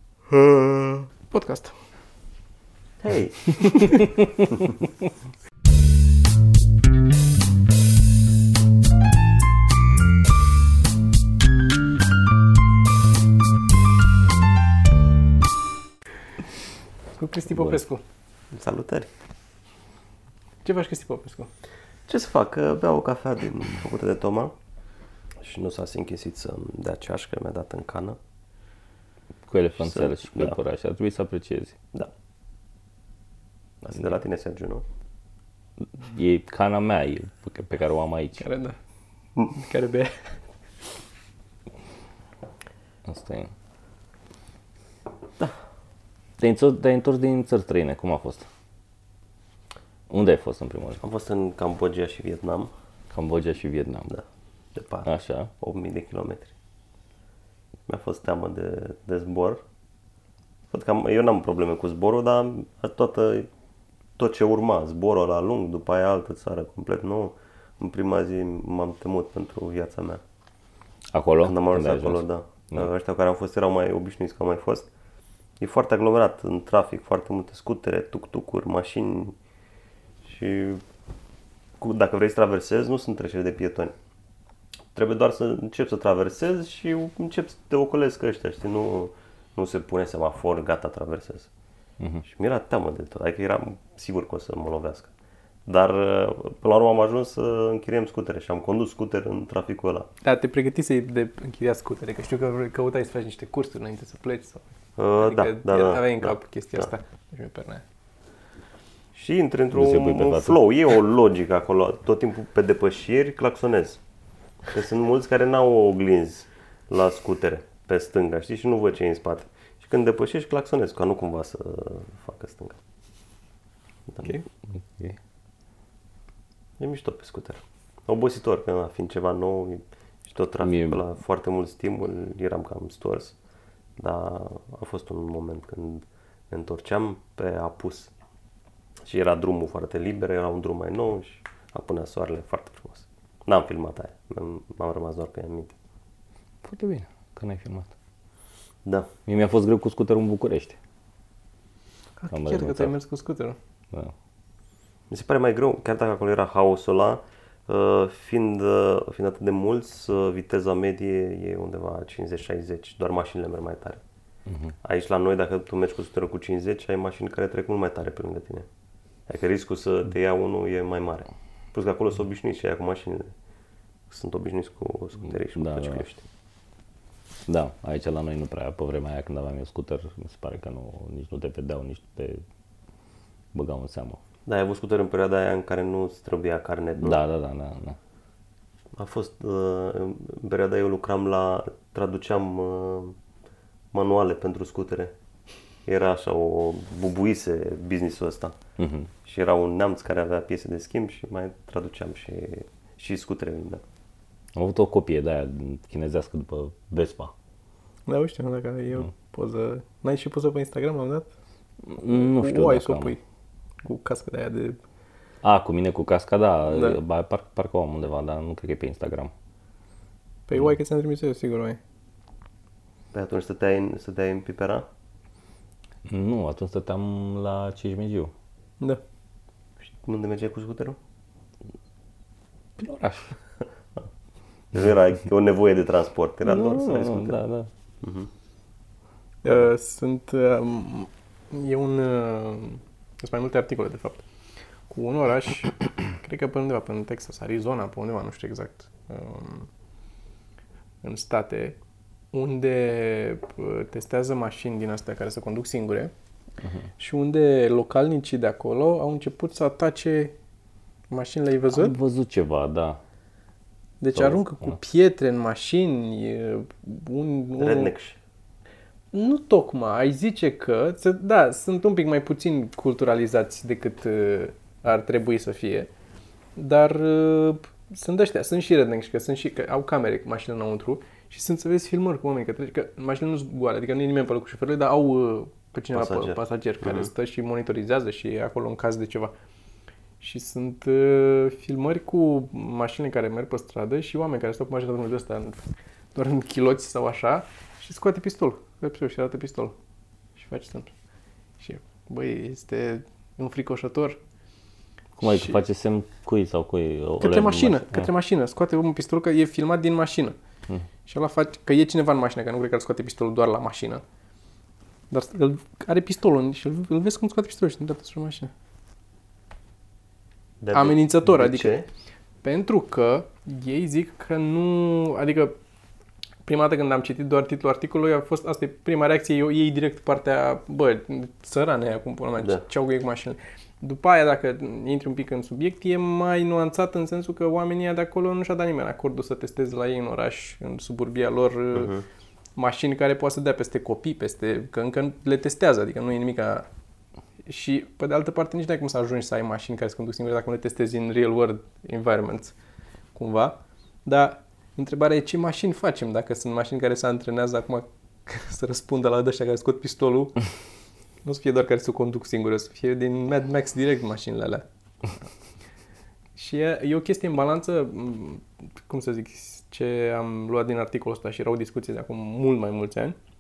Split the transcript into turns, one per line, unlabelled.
Podcast.
Hei!
Cu Cristi Popescu.
Salutări!
Ce faci, Cristi Popescu?
Ce să fac? Că Beau o cafea din făcută de Toma și nu s-a închisit să-mi dea ceașcă, mi-a dat în cană.
Cu elefanțele
Să-
și cu
da.
iepuraș. Ar trebui să apreciezi.
Da. Asta e de la tine, Sergiu, nu?
E cana mea e, pe- pe care o am aici.
Care da. Care bea.
Asta e. Da. Te-ai întors, te-ai întors din țări străine. Cum a fost? Unde ai fost în primul rând?
Am fost în Cambodgia și Vietnam,
Cambodgia și Vietnam.
da, departe,
Așa.
8000 de kilometri. Mi-a fost teamă de, de zbor. Văd că am, eu n-am probleme cu zborul, dar toată, tot ce urma, zborul la lung, după aia altă țară complet nouă, în prima zi m-am temut pentru viața mea.
Acolo?
Când am ajuns
ai
acolo,
ajuns?
da. da. Ăștia care au fost erau mai obișnuiți că am mai fost. E foarte aglomerat în trafic, foarte multe scutere, tuk-tucuri, mașini și cu, dacă vrei să traversezi, nu sunt treceri de pietoni. Trebuie doar să începi să traversezi și începi să te ocolezi că ăștia, știi, nu, nu se pune semafor, gata, traversez. Și mi-era teamă de tot, adică eram sigur că o să mă lovească. Dar până la urmă am ajuns să închiriem scutere și am condus scuter în traficul ăla.
Da, te pregătisei de închiriat scutere, că știu că căutai să faci niște cursuri înainte să pleci. Sau...
Uh,
Adică
da, da, da.
aveai în
da.
cap chestia
da.
asta. Deci mi pernea.
Și intri
Nu se pui
într-un
pe
un
față.
flow, e o logică acolo, tot timpul pe depășiri claxonezi. Că sunt mulți care n-au oglinzi la scutere pe stânga, știi, și nu văd ce e în spate. Și când depășești, claxonezi, ca nu cumva să facă stânga. Da.
Ok.
Ok.
E mișto pe scuter. Obositor, că na, fiind ceva nou e- și tot traficul
Mie-
la foarte mult stimul, eram cam stors. Dar a fost un moment când ne întorceam pe apus. Și era drumul foarte liber, era un drum mai nou și apunea soarele foarte frumos. N-am filmat aia, m-am, m-am rămas doar că i-am minte.
Foarte bine că n-ai filmat.
Da,
Mie mi-a fost greu cu scuterul în București.
Ah,
Am
chiar că
renunțat.
ți-ai mers cu scuterul.
Da.
mi se pare mai greu, chiar dacă acolo era haosul ăla, uh, fiind, uh, fiind atât de mulți, uh, viteza medie e undeva 50-60, doar mașinile merg mai tare. Aici la noi, dacă tu mergi cu scuterul cu 50, ai mașini care trec mult mai tare pe lângă tine. Adică riscul să te ia unul e mai mare. Plus că acolo sunt obișnuiți și aia cu mașinile. Sunt obișnuiți cu scuterii și cu
Da,
da,
da.
cicliști.
Da, aici la noi nu prea, pe vremea aia când aveam eu scooter, mi se pare că nu, nici nu te vedeau, nici nu te băgau în seamă.
Da, ai avut scuter în perioada aia în care nu îți trebuia carnet, nu?
Da, da, da, da, da.
A fost, uh, în perioada eu lucram la, traduceam uh, manuale pentru scutere. Era așa o bubuise businessul ăsta.
Mhm.
Și era un neamț care avea piese de schimb și mai traduceam și, și scutere vindea.
Am avut o copie de aia chinezească după Vespa.
Da, uite, dacă e o poză... N-ai și poză pe Instagram, am dat?
Nu știu
o, ai
dacă
să o
am.
pui. Cu cască de aia de...
A, cu mine cu casca, da,
Da.
da. Par, parcă o am undeva, dar nu cred că e pe Instagram.
Pe uai că ți-am trimis eu, sigur, mai.
Pe atunci stăteai în, stăteai în Pipera?
Nu, atunci stăteam la Cismigiu.
Da.
Și unde mergeai cu scuterul?
Prin oraș.
Nu era o nevoie de transport, era doar să ai
nu,
scuter.
da, da.
Uh, sunt... Uh, e un... Uh, sunt mai multe articole, de fapt. Cu un oraș, cred că pe undeva, pe în Texas, Arizona, pe undeva, nu știu exact, um, în state, unde uh, testează mașini din astea care se conduc singure și unde localnicii de acolo au început să atace mașinile, ai văzut?
Am văzut ceva, da.
Deci
Sau-
aruncă cu pietre în mașini, e, un, un,
Rednecks.
Nu tocmai, ai zice că, ță- da, sunt un pic mai puțin culturalizați decât uh, ar trebui să fie, dar uh, sunt ăștia, sunt și rednecks, că sunt și, că au camere cu mașinile înăuntru și sunt să vezi filmări cu oameni, că, trece, că mașinile nu sunt goale, adică nu e nimeni pe locul șoferului, dar au uh, pe cineva pasager,
Pasager.
pasager care stă și monitorizează și e acolo în caz de ceva. Și sunt uh, filmări cu mașini care merg pe stradă și oameni care stau cu mașina de drumul ăsta în- doar în chiloți sau așa Și scoate pistolul, pe pistol și arată pistolul. Și face semn. Și, băi, este înfricoșător.
Cum adică
Și-
face semn cui sau cui? O-
Către
o-
mașină,
Ah.
către mașină. Scoate un pistol că e filmat din mașină.
Mm.
Și ăla face, că e cineva în mașină, că nu cred că îl scoate pistolul doar la mașină. Dar îl, are pistolul și îl, îl vezi cum scoate pistolul și îl dă spre mașină.
Dar
Amenințător,
de
adică-
Ce?
Pentru că ei zic că nu... Adică prima dată când am citit doar titlul articolului a fost, asta e prima reacție, eu iei direct partea, bă, țărane aia, cum până mea,
Da.
ce au cu ei cu mașinile. După aia, dacă intri un pic în subiect, e mai nuanțat în sensul că oamenii ăia de acolo nu și-a dat nimeni acordul să testeze la ei în oraș, în suburbia lor, uh-huh. mașini care poate să dea peste copii, peste, că încă le testează, adică nu e nimica și, pe de altă parte, nici nu ai cum să ajungi să ai mașini care se conduc singure dacă nu le testezi în real world environments, cumva. Dar întrebarea e ce mașini facem, dacă sunt mașini care se antrenează acum să răspundă la ăștia care scot pistolul. Nu o să fie doar care se conduc singure, o să fie din Mad Max direct mașinile alea. și e, e o chestie în balanță, m, cum să zic, ce am luat din articolul ăsta și era o discuție de acum mult mai mulți ani,